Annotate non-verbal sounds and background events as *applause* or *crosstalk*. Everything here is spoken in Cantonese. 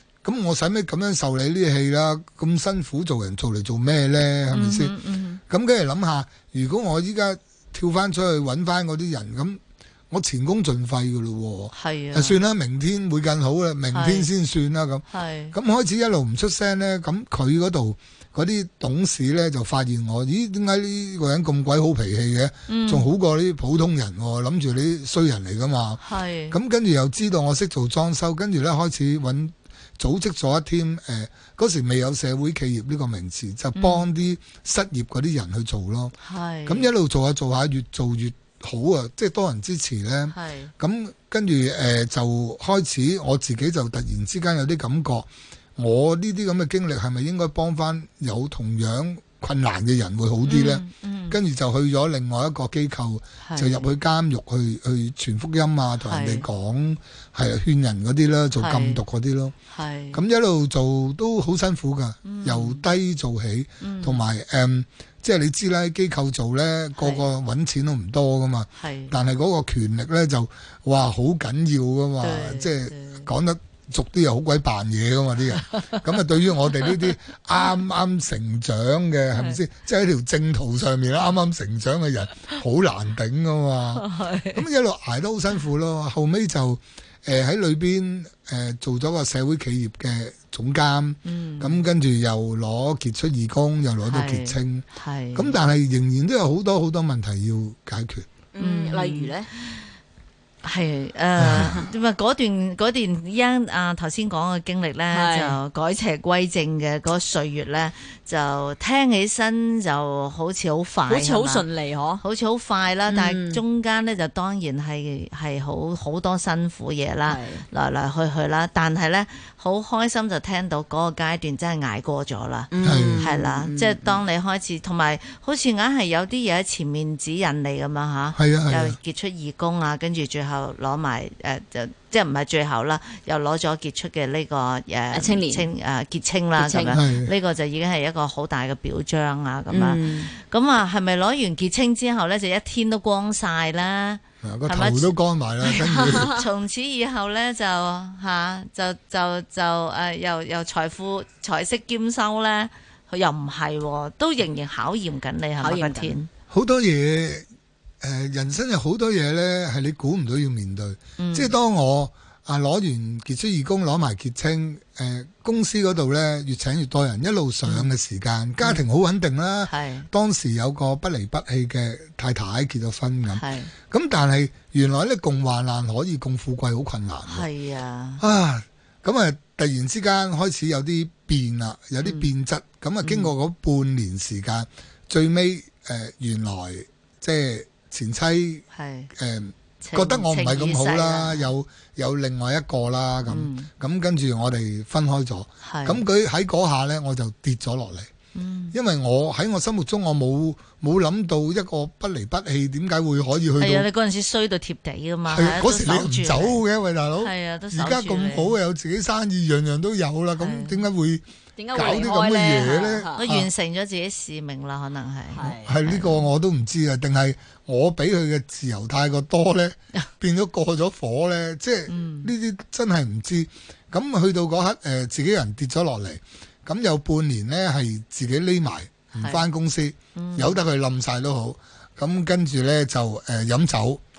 咁我使咩咁樣受你呢啲氣啦？咁辛苦做人做嚟做咩呢？係咪嗯先？咁跟住諗下，如果我依家跳翻出去揾翻嗰啲人，咁我前功盡廢噶咯係喎。啊，誒算啦，明天會更好啦，明係天先算啦咁。係咁開始一路唔出聲呢，咁佢嗰度嗰啲董事呢，就發現我，咦點解呢個人咁鬼好脾氣嗯嘅，仲好過啲普通人喎，諗住你啲衰人嚟噶嘛。係咁跟住又知道我識做裝修，跟住呢開始揾組織咗一 team 誒、嗰時未有社會企業呢個名詞，就幫啲失業嗰啲人去做咯。嗯係咁一路做下做下，越做越好啊！即係多人支持呢。係咁跟住誒、呃就開始我自己就突然之間有啲感覺，我呢啲咁嘅經歷係咪應該幫翻有同樣困難嘅人會好啲呢？嗯跟住就去咗另外一個機構，係就入去監獄去去傳福音啊，同人哋係講係啊勸人嗰啲啦，做禁毒嗰啲咯。係咁一路做都好辛苦㗎，嗯由低做起，同埋誒，即係你知啦，喺機構做呢，個係個揾錢都唔多㗎嘛。係但係嗰個權力咧就哇好緊要噶嘛，對即係對講得俗啲又好鬼扮嘢噶嘛啲人。 *laughs* 咁啊，對於我哋呢啲啱啱成長嘅係咪先？即係喺條正途上面啦，啱啱成長嘅人好難頂 *laughs* 噶嘛。咁一路捱得好辛苦咯，後尾就誒喺裏邊誒做咗個社會企業嘅總監，咁、嗯，跟住又攞傑出義工，又攞到係傑青，係咁但係仍然都有好多好多問題要解決。嗯，例如咧，係誒，咁啊嗰段嗰段依家啊頭先講嘅經歷咧，係就改邪歸正嘅嗰歲月咧，就聽起身就好似好快，好似好係嘛順利嗬，好似好快啦，嗯但係中間咧就當然係係好好多辛苦嘢啦，係來來去去啦。但係咧好開心就聽到嗰個階段真係捱過咗啦，嗯係係啦，即係當你開始同埋好似硬係有啲嘢喺前面指引你咁樣吓，係啊係又啊，傑出義工啊，跟住最後攞埋誒就即係唔係最後啦，又攞咗傑出嘅呢、個誒、誒啊青年青誒傑青啦傑咁青樣，係呢個就已經係一個好大嘅表彰啊咁樣。嗯咁啊，係咪攞完結清之後咧，就一天都光晒啦？嗱個係咪頭都乾 *laughs* 埋啦，跟住。啊從此以後咧就吓、就就就誒、呃又又財富財色兼收咧，佢又唔係喎，都仍然考驗緊你係考驗緊咪個天？好多嘢，誒、人生有好多嘢咧，係你估唔到要面對。嗯即係當我啊攞完傑出義工，攞埋傑青，誒、公司嗰度咧越請越多人，一路上嘅時間，家庭好穩定啦。嗯係當時有個不離不棄嘅太太結咗婚咁，係咁但係原來咧共患難可以共富貴好困難喎係啊，啊！咁啊，突然之間開始有啲變啦，有嗯啲變質。咁啊、經過嗰半年時間，最尾誒、呃原來即係前妻誒、係呃、情覺得我唔係咁好啦，情已逝有有另外一個啦咁。咁、嗯跟住我哋分開咗。係咁佢喺嗰下呢，我就跌咗落嚟。嗯因為我喺我心目中，我冇冇諗到一個不離不棄，點解會可以去係啊，到你嗰陣時衰到貼地噶嘛，係係啊嗰時都守你住唔走嘅，喂大佬。係啊，都守而家住你咁好，有自己生意，樣樣都有啦，係咁點解會點解會搞啲離咁嘅開嘢咧呢？嚇我完成咗自己使命啦，可能係。係係呢個我都唔知啊？定係我俾佢嘅自由太過多 *laughs* 呢？變咗過咗火呢？即係呢啲真係唔知。咁去到嗰刻，誒、自己人跌咗落嚟，咁有半年呢係自己匿埋唔係翻公司，由得佢冧晒都好。咁跟住呢，就誒、飲酒。